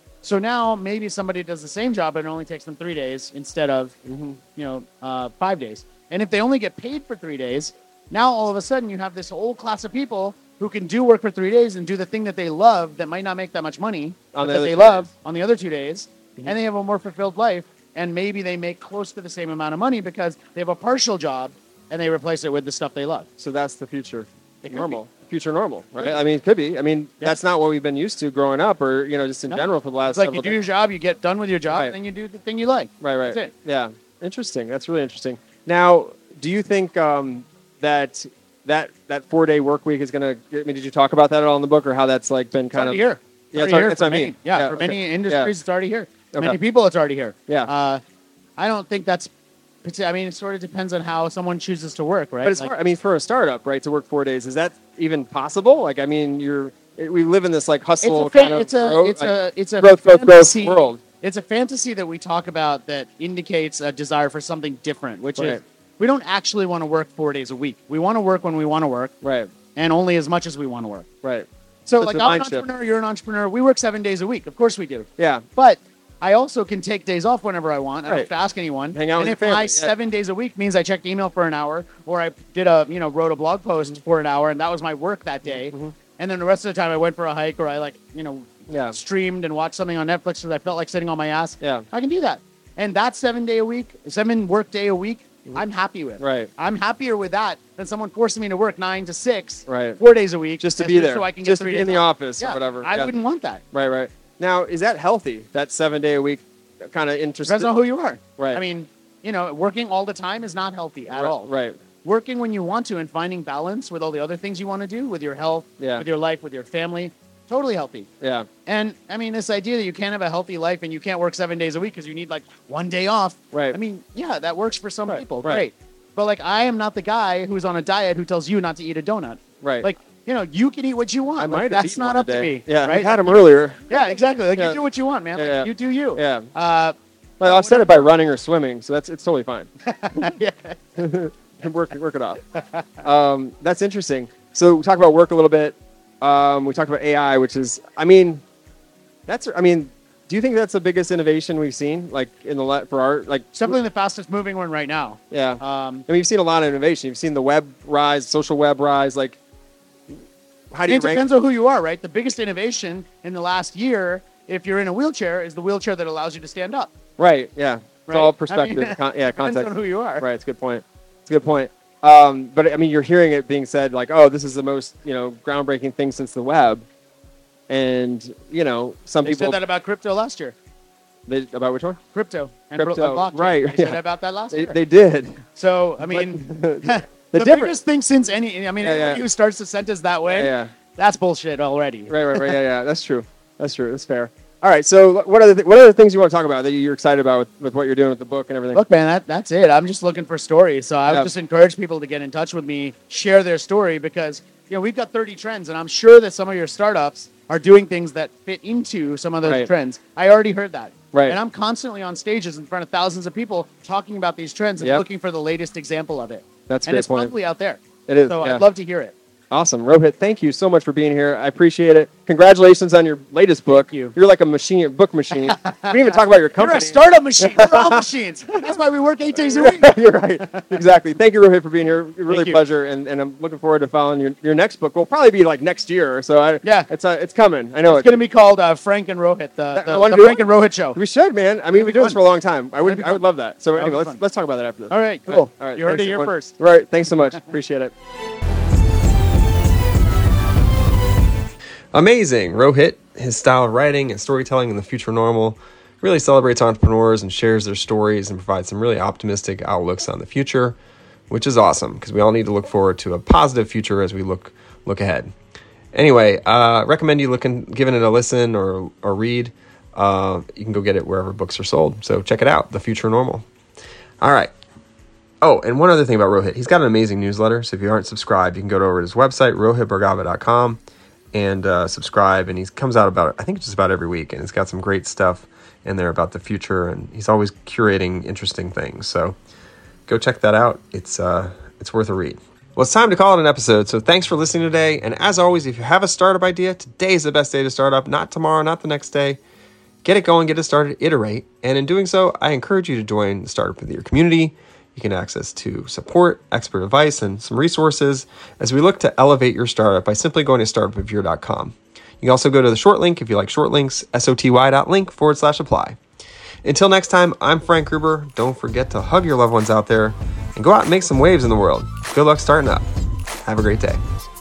So now maybe somebody does the same job and it only takes them three days instead of Mm-hmm. you know uh, five days. And if they only get paid for three days, now all of a sudden you have this whole class of people who can do work for three days and do the thing that they love that might not make that much money On the but that other they two love days. Mm-hmm. on the other two days, and they have a more fulfilled life. And maybe they make close to the same amount of money because they have a partial job and they replace it with the stuff they love. So that's the future. It could be. normal. Future normal, right? I mean, it could be. I mean, Yeah. that's not what we've been used to growing up, or you know, just in No. general for the last. It's like several you do dec- your job, you get done with your job, Right. and then you do the thing you like. Right, right. That's it. Yeah, interesting. That's really interesting. Now, do you think um, that that that four day work week is going to? I mean, did you talk about that at all in the book, or how that's like been It's kind already of? here. Yeah, it's Already al- here it's for what I mean. many- Yeah, Yeah, for okay. many Yeah. industries, it's already here. Okay. Many people, it's already here. Yeah. Uh, I don't think that's. it's- I mean, it sort of depends on how someone chooses to work, right? But it's Like, hard. I mean, for a startup, right, to work four days is that even possible? Like, I mean, you're it- we live in this like it's a, hustle fa- kind of it's a, gro- it's like, a, it's a growth, growth, growth fantasy- world. It's a fantasy that we talk about that indicates a desire for something different, which Right. is we don't actually want to work four days a week. We want to work when we want to work, Right, and only as much as we want to work. right. So, It's like, a I'm an mind shift. entrepreneur. You're an entrepreneur. We work seven days a week. Of course, we do. Yeah, But I also can take days off whenever I want. I don't Right. have to ask anyone. Hang out and with if your my family, yeah. seven days a week means I checked email for an hour, or I did a you know wrote a blog Mm-hmm. post for an hour, and that was my work that day. And then the rest of the time I went for a hike, or I like you know yeah, streamed and watched something on Netflix because I felt like sitting on my ass. Yeah. I can do that. And that seven day a week, seven work day a week, I'm happy with. Mm-hmm. Right. I'm happier with that than someone forcing me to work nine to six, Right. four days a week, just to and be there, so I can get just to three be in days the off. office Yeah, or whatever. I Yeah. wouldn't want that. Right, right. Now, is that healthy? That seven day a week kind of interest. Depends on who you are. Right. I mean, you know, working all the time is not healthy at Right, all. Right. Working when you want to and finding balance with all the other things you want to do, with your health, Yeah. with your life, with your family, totally healthy. Yeah. And I mean, this idea that you can't have a healthy life and you can't work seven days a week because you need like one day off. Right. I mean, yeah, that works for some Right, people. right. Great. But like, I am not the guy who's on a diet who tells you not to eat a donut. Right. Like, you know, you can eat what you want. I Like, might. have that's eaten not one up to today. me. Yeah. Right. I had them earlier. yeah. Exactly. Like Yeah. you do what you want, man. Yeah, Like, yeah. You do you. Yeah. Uh, Well, I offset it by running or swimming, so that's it's totally fine. yeah. work work it off. Um, that's interesting. So we talked about work a little bit. Um, we talked about AI, which is, I mean, that's, I mean, do you think that's the biggest innovation we've seen, like in the la- for our like? It's definitely the fastest moving one right now. Yeah. Um, I mean, you've seen a lot of innovation. You've seen the web rise, social web rise. Like, how do you it rank? depends on who you are, right? The biggest innovation in the last year, if you're in a wheelchair, is the wheelchair that allows you to stand up. Right. Yeah. Right. It's all I mean, perspective. con- yeah. Depends Context. on who you are. Right. It's a good point. It's a good point. Um, but I mean, you're hearing it being said like, oh, this is the most you know groundbreaking thing since the web, and you know some They people said that about crypto last year. they, about which one? Crypto and bro- Crypto, blockchain. right, They said yeah. about that last They, year. they did. so I mean, the, difference- biggest thing since any, I mean, Yeah, yeah. anybody who starts the sentence that way, Yeah. that's bullshit already. Right. Right. Right. yeah. Yeah. That's true. That's true. That's fair. All right. So what are the what are the things you want to talk about that you're excited about with, with what you're doing with the book and everything? Look, man, that, that's it. I'm just looking for stories. So I would Yeah. just encourage people to get in touch with me, share their story because you know we've got 30 trends, and I'm sure that some of your startups are doing things that fit into some of those Right. trends. I already heard that. Right. And I'm constantly on stages in front of thousands of people talking about these trends and Yep. looking for the latest example of it. That's a and great it's point. probably out there. It is, So yeah. I'd love to hear it. Awesome, Rohit. Thank you so much for being here. I appreciate it. Congratulations on your latest book. you. are like a machine, a book machine. we didn't even talk about your You're company. a startup machine. We're all machines. That's why we work eight days a week. You're right. Exactly. Thank you, Rohit, for being here. Really Thank a you. pleasure, and, and I'm looking forward to following your, your next book. Will probably be like next year. So I, Yeah. it's uh, it's coming. I know It's going to be called uh, Frank and Rohit, the, I the, wanna the do it. Frank and Rohit show. We should, man. I mean, we've been doing this fun. for a long time. I would That'd be I would love that. So That'd anyway, be let's fun. let's talk about that after this. All right, cool. All right. You heard thanks, it here everyone. first. All right. Thanks so much. appreciate it. Amazing. Rohit, his style of writing and storytelling in the future normal really celebrates entrepreneurs and shares their stories and provides some really optimistic outlooks on the future, which is awesome because we all need to look forward to a positive future as we look look ahead. Anyway, uh, recommend you looking giving it a listen or or read. Uh, you can go get it wherever books are sold. So check it out, The Future Normal. All right. Oh, and one other thing about Rohit. He's got an amazing newsletter. So if you aren't subscribed, you can go to over to his website, rohitbergava.com, and uh, subscribe. And he comes out about, I think, just about every week. And it's got some great stuff in there about the future. And he's always curating interesting things. So go check that out. It's, uh, it's worth a read. Well, it's time to call it an episode. So thanks for listening today. And as always, if you have a startup idea, today is the best day to start up, not tomorrow, not the next day. Get it going, get it started, iterate. And in doing so, I encourage you to join the Startup of the Year community. You can access to support, expert advice, and some resources as we look to elevate your startup by simply going to startupofyear.com. You can also go to the short link if you like short links, soty.link forward slash apply. Until next time, I'm Frank Gruber. Don't forget to hug your loved ones out there and go out and make some waves in the world. Good luck starting up. Have a great day.